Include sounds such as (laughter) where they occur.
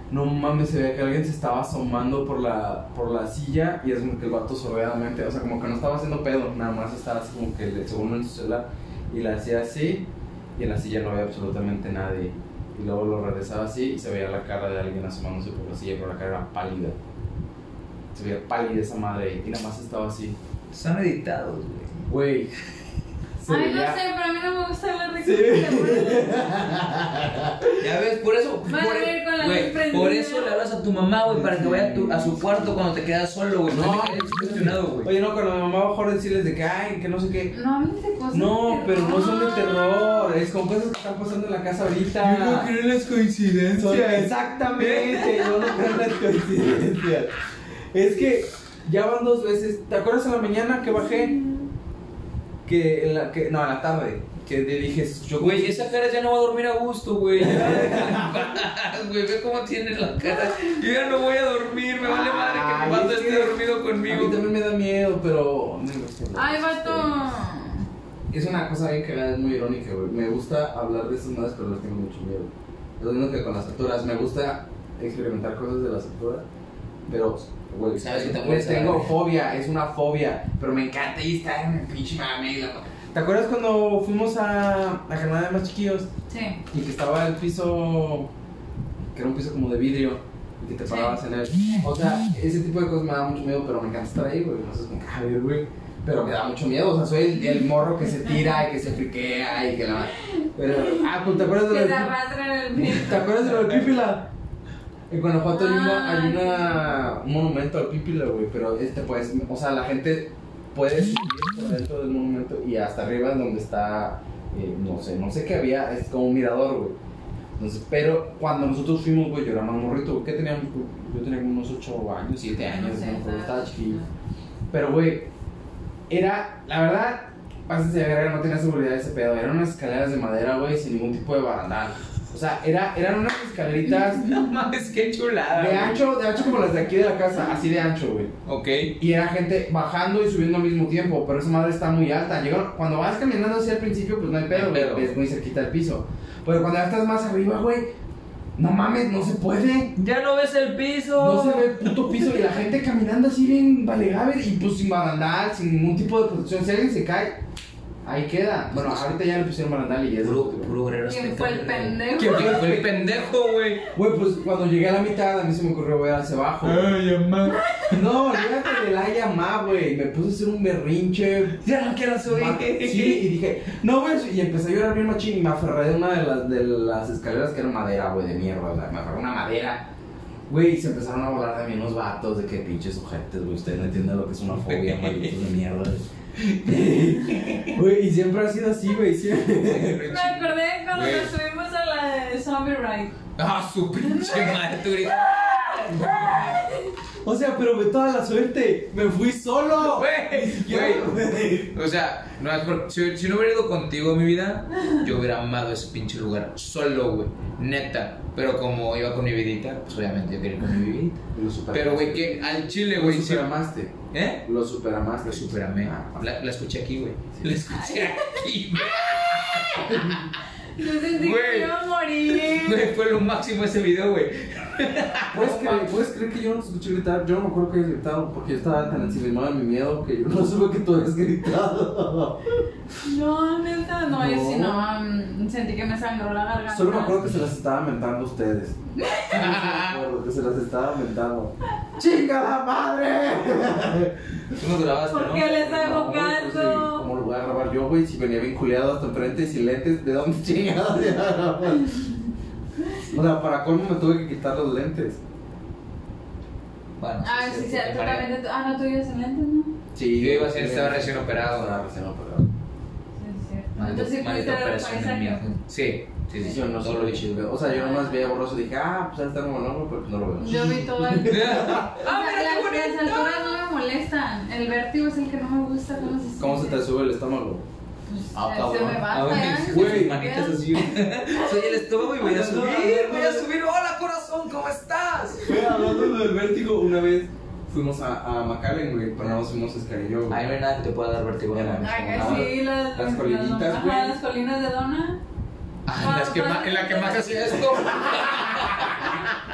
No mames, se veía que alguien se estaba asomando por la, por la silla y es como que el vato sordeadamente, o sea, como que no estaba haciendo pedo, nada más estaba así como que le según en su celular y la hacía así y en la silla no había absolutamente nadie. Y luego lo regresaba así y se veía la cara de alguien asomándose por la silla, pero la cara era pálida. Se veía pálida esa madre y nada más estaba así. Están editados, güey. Güey. se Ay, no veía- sé, pero a mí no me gusta la Sí. recompensa. Ya ves, por eso. Van a por, ver con la güey, luz prendida. por eso le hablas a tu mamá, güey, para que vaya a, tu- a su cuarto cuando te quedas solo, güey. No, No. te quedes cuestionado, güey. Oye, no, cuando mi mamá bajó a decirles de que, ay, que no sé qué. No, a mí se cosas. No, de pero no son de terror. terror, es como cosas que están pasando en la casa ahorita. creo en las coincidencias. Son- exactamente, yo no creo en las coincidencias. Es que ya van dos veces, ¿te acuerdas en la mañana que bajé? Que en la que no, en la tarde, que te dije, yo Güey, esa cara ya no va a dormir a gusto, güey. (laughs) Ya, Güey, ve cómo tiene la cara. Yo ya no voy a dormir, me vale madre que Ay, mi vato es que- esté dormido a mí conmigo. también me da miedo, pero no me Ay, vato. Es una cosa bien cagada, es muy irónica, güey. Me gusta hablar de esas madres, pero les tengo mucho miedo. Lo mismo que con las alturas, me gusta experimentar cosas de la cultura. Pero, güey, Sabes que le te mueres a la tengo verga. fobia, es una fobia. Pero me encanta y estar en el pinche (laughs) mame. y la- ¿Te acuerdas cuando fuimos a la jornada de más chiquillos? Sí. Y que estaba el piso, que era un piso como de vidrio, y que te Sí. parabas en él. O sea, ese tipo de cosas me da mucho miedo, pero me encanta estar ahí, güey. No sé, como, "Ah, güey. Pero me da mucho miedo, o sea, soy el, el morro que se tira y que se friquea y que la. Pero, ah, pues te acuerdas de Que lo se del- arrastra en el piso. (laughs) ¿Te acuerdas de lo del Pípila? En Guanajuato hay, una, Ah, hay una, un monumento al Pípila, güey, pero este pues, o sea, la gente puede subir por dentro del monumento y hasta arriba es donde está, eh, no sé, no sé qué había, es como un mirador, güey. Entonces, pero cuando nosotros fuimos, güey, yo era más morrito, güey, ¿qué teníamos? Yo tenía como unos 8 años, 7 años, No sé, ¿no? Pero nada. estaba chiquillo. Pero, güey, era, la verdad, pásense de verga, no tenía seguridad ese pedo. Eran unas escaleras de madera, güey, sin ningún tipo de barandal. O sea, era, eran unas escaleritas (laughs) No mames, qué chulada. de güey. ancho, de ancho como las de aquí de la casa, así de ancho, güey. Ok. Y era gente bajando y subiendo al mismo tiempo, pero esa madre está muy alta. Llegaron- cuando vas caminando hacia el principio, pues no hay pedo, No hay güey, pedo. es muy cerquita del piso. Pero cuando ya estás más arriba, güey, no mames, no se puede. Ya no ves el piso. No se ve el puto piso y la gente caminando así bien valegabe y pues sin barandal, sin ningún tipo de protección. Si alguien se cae, ahí queda. Bueno, ahorita ya le pusieron barandal y ya es Puro, otro. puro obrero ¿Quién azteca, fue el güey. pendejo? ¿Quién fue el pendejo, güey? Güey, pues cuando llegué a la mitad a mí se me ocurrió voy hacia abajo. mamá. No, olvídate de la llamada, güey. Me puse a hacer un berrinche. Ya no quiero ma- Sí, y dije, no, güey. Y empecé a llorar bien machín y me aferré de una de las, de las escaleras que era madera, güey, de mierda. la- Me aferré a una madera. Güey, y se empezaron a volar de mí unos vatos de que pinches ojetes, güey. Ustedes no entienden lo que es una fobia, malditos de mierda. (laughs) güey. Güey, y siempre ha sido así, güey. siempre. (laughs) Me acordé cuando Güey. nos subimos a la de Zombie Ride. Ah, su (laughs) pinche madre. O sea, pero de toda la suerte. Me fui solo. Güey, (laughs) güey. O sea, no, es por- si, si no hubiera ido contigo en mi vida, yo hubiera amado ese pinche lugar. Solo, güey. Neta. Pero como iba con mi vidita, pues obviamente yo quería ir con mi vidita. Lo superaste. Pero, güey, que al chile, Lo güey. sí- superamaste. ¿Eh? Lo superamaste. Lo superamé. Pues, Ah, La, la escuché aquí, güey. La escuché aquí, Yo sentí Güey. que iba a morir. (laughs) güey. Fue lo máximo ese video, güey. ¿Puedes creer, puedes creer que yo no te escuché gritar? Yo no me acuerdo que hayas gritado porque yo estaba tan ensimismado en mi miedo que yo no (laughs) supe que tú habías gritado. No, neta, no, yo sí No. no. mm, Sentí que me sangró la garganta. Solo me acuerdo que se las estaba mentando a (laughs) ustedes. Solo me acuerdo que se las estaba mentando. ¡Chinga la (laughs) madre! Tú no grabaste, ¿Por ¿no? qué les hago No, güey, pues, sí, caso? ¿Cómo lo voy a grabar yo, güey? Si venía bien culiado hasta enfrente y sin lentes, ¿de dónde (laughs) chingados iba a grabar? O sea, para colmo me tuve que quitar los lentes. Bueno, Ah, sí, sí, tú también. te- Ah, no, tú ibas en lentes, ¿no? Sí, Yo iba a ser- estaba recién operado. Estaba recién operado. Sí, es cierto. Maldita- Entonces, maldita fuiste a los operación en mi paisajes. ojo. Sí, sí, sí. Yo no todo sé, lo he hecho. O sea, yo nomás veía borroso y dije, ah, pues ahí está como el hombro, pero pues no lo veo. Yo vi (laughs) todo el. Ah, O sea, mira, qué las, las bonito. alturas no me molestan. El vértigo es el que no me gusta. ¿Cómo se, ¿Cómo se te siente? sube el estómago? Pues, Ah, se- se cabrón. me Ah, baja. güey, ¿eh? güey, Se manitas me así. Soy el estómago y voy a subir, voy a subir. Hola, corazón, ¿cómo estás? Güey, hablando del vértigo, una vez fuimos a, a McAllen, güey, pero no fuimos a Escarillo, Ay, no hay nada que te pueda dar vértigo. Ya, ¿no? no. Ay, sí, las, Las colinitas, ajá, güey. las colinas de Dona. Ah, en, las que ma- en la que más hacía esto.